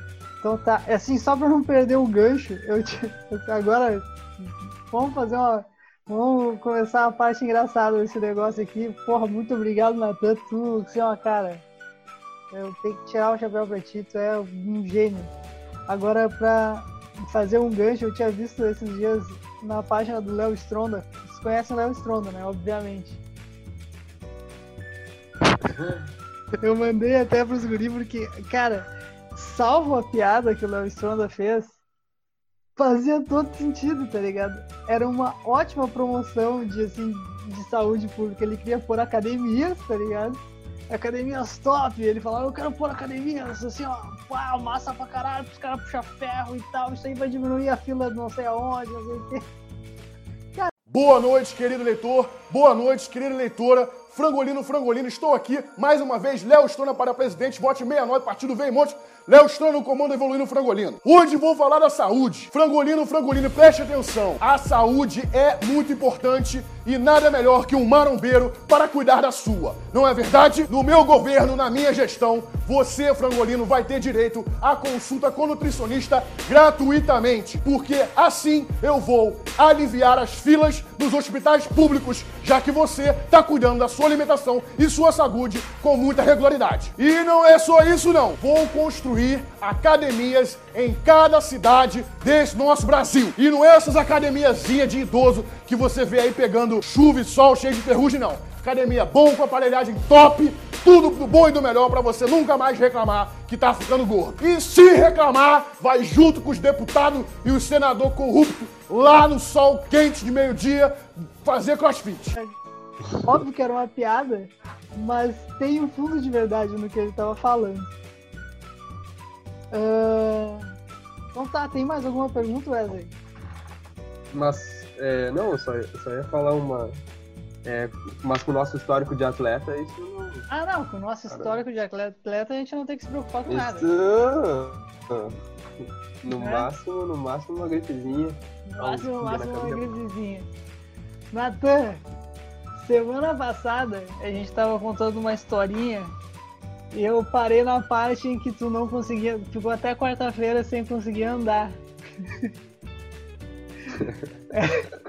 Então tá, assim, só pra não perder o gancho, eu te- agora vamos fazer uma. Vamos começar a parte engraçada desse negócio aqui. Porra, muito obrigado, Natan. Tu, você é uma cara. Eu tenho que tirar o chapéu pra ti, tu é um gênio. Agora, pra fazer um gancho, eu tinha visto esses dias na página do Léo Stronda. Vocês conhecem o Léo Stronda, né? Obviamente. Eu mandei até pros guri porque, cara, salvo a piada que o Léo Stronda fez, fazia todo sentido, tá ligado? Era uma ótima promoção de, assim, de saúde pública. Ele queria pôr academias, tá ligado? Academias top. Ele falava, eu quero pôr academias, assim, ó, uau, massa pra caralho, pros caras puxar ferro e tal. Isso aí vai diminuir a fila de não sei aonde, não sei o quê. Boa noite, querido leitor. Boa noite, querida leitora. Frangolino, Frangolino, estou aqui mais uma vez. Léo Strona para presidente, vote 69, partido Vem Monte. Léo Strona no comando evoluindo Frangolino. Hoje vou falar da saúde. Frangolino, Frangolino, preste atenção. A saúde é muito importante e nada melhor que um marombeiro para cuidar da sua. Não é verdade? No meu governo, na minha gestão, você, Frangolino, vai ter direito à consulta com nutricionista gratuitamente. Porque assim eu vou aliviar as filas dos hospitais públicos, já que você está cuidando da sua alimentação e sua saúde com muita regularidade. E não é só isso não. Vou construir academias em cada cidade desse nosso Brasil. E não é essas academiazinhas de idoso que você vê aí pegando chuva e sol cheio de ferrugem, não. Academia bom, com aparelhagem top, tudo do bom e do melhor pra você nunca mais reclamar que tá ficando gordo. E se reclamar, vai junto com os deputados e os senadores corruptos lá no sol quente de meio-dia fazer crossfit. Óbvio que era uma piada, mas tem um fundo de verdade no que ele tava falando. Ah, Então tá, tem mais alguma pergunta, Wesley? Mas, é, não, eu só, eu só ia falar uma. é, mas com o nosso histórico de atleta, isso não. Ah, não, com o nosso Caramba. histórico de atleta a gente não tem que se preocupar com nada. Isso. No É. máximo, no máximo uma gripezinha. No máximo, no máximo uma gripezinha. Natan, semana passada a gente tava contando uma historinha e eu parei na parte em que tu não conseguia, ficou até quarta-feira sem conseguir andar.